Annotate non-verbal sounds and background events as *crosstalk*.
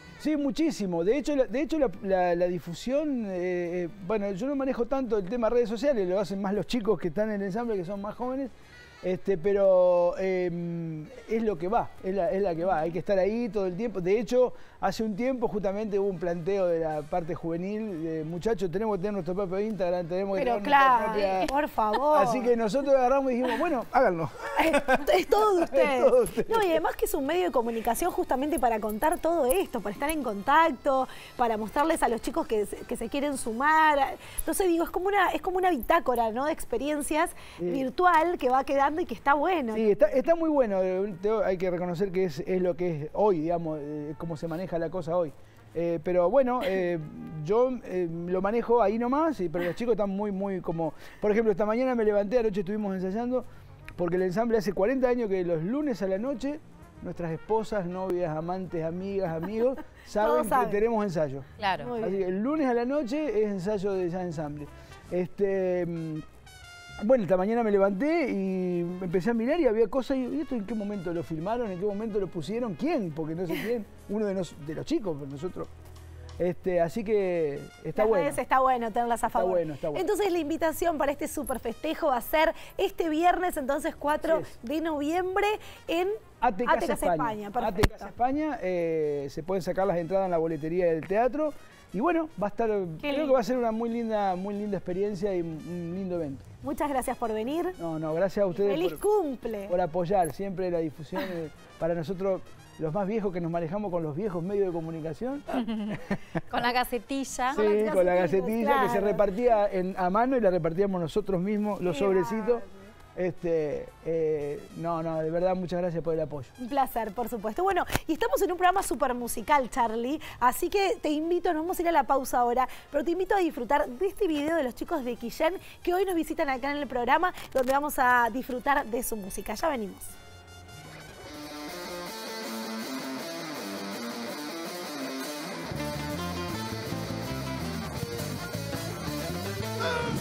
Sí, muchísimo. De hecho, la, de hecho la, la- la difusión, eh, eh, bueno, yo no manejo tanto el tema redes sociales, lo hacen más los chicos que están en el ensamble, que son más jóvenes, este, pero eh, es lo que va, es la, es la que va, hay que estar ahí todo el tiempo. De hecho, hace un tiempo justamente hubo un planteo de la parte juvenil, de muchachos, tenemos que tener nuestro propio Instagram, tenemos que Pero tener claro, propia... *laughs* por favor. Así que nosotros agarramos y dijimos, bueno, háganlo. es todo de *laughs* ustedes. todo ustedes. No, y además que es un medio de comunicación justamente para contar todo esto, para estar en contacto, para mostrarles a los chicos que, se- que se quieren sumar. Entonces digo, es como una, es como una bitácora, ¿no? De experiencias virtual que va y que está bueno. Sí, está, está muy bueno. Hay que reconocer que es, es lo que es hoy, digamos, eh, cómo se maneja la cosa hoy. Eh, pero bueno, eh, *laughs* yo eh, lo manejo ahí nomás, y- pero los chicos están muy, muy como... Por ejemplo, esta mañana me levanté, anoche estuvimos ensayando, porque el ensamble hace 40 años que los lunes a la noche nuestras esposas, novias, amantes, amigas, amigos, *laughs* saben que tenemos ensayo. Claro. Así que el lunes a la noche es ensayo de ya ensamble. Este, mm, bueno, esta mañana me levanté y empecé a mirar y había cosas. Y esto en qué momento lo filmaron? ¿En qué momento lo pusieron? ¿Quién? Porque no sé quién. Uno de, nos- de los chicos, pero nosotros. Este, así que está Las bueno. redes está bueno tenerlas a Está favor. bueno, está bueno. Entonces la invitación para este super festejo va a ser este viernes, entonces 4 Así es. de noviembre en AT Casa Casa España. España. AT Perfecto. Casa España, eh, se pueden sacar las entradas en la boletería del teatro. Y bueno, va a estar, creo lindo. que va a ser una muy linda, muy linda experiencia y un lindo evento. Muchas gracias por venir. No, no, gracias a ustedes Feliz por, cumple. por apoyar siempre la difusión. eh, para nosotros, los más viejos que nos manejamos con los viejos medios de comunicación, *laughs* Con la gacetilla. sí, con la gacetilla que se repartía en, a mano y la repartíamos nosotros mismos, los Qué sobrecitos. Este, eh, no, no, de verdad, muchas gracias por el apoyo. Un placer, por supuesto. Bueno, y estamos en un programa súper musical, Charlie, así que te invito, nos vamos a ir a la pausa ahora, pero te invito a disfrutar de este video de los chicos de Quillén que hoy nos visitan acá en el programa, donde vamos a disfrutar de su música. Ya venimos.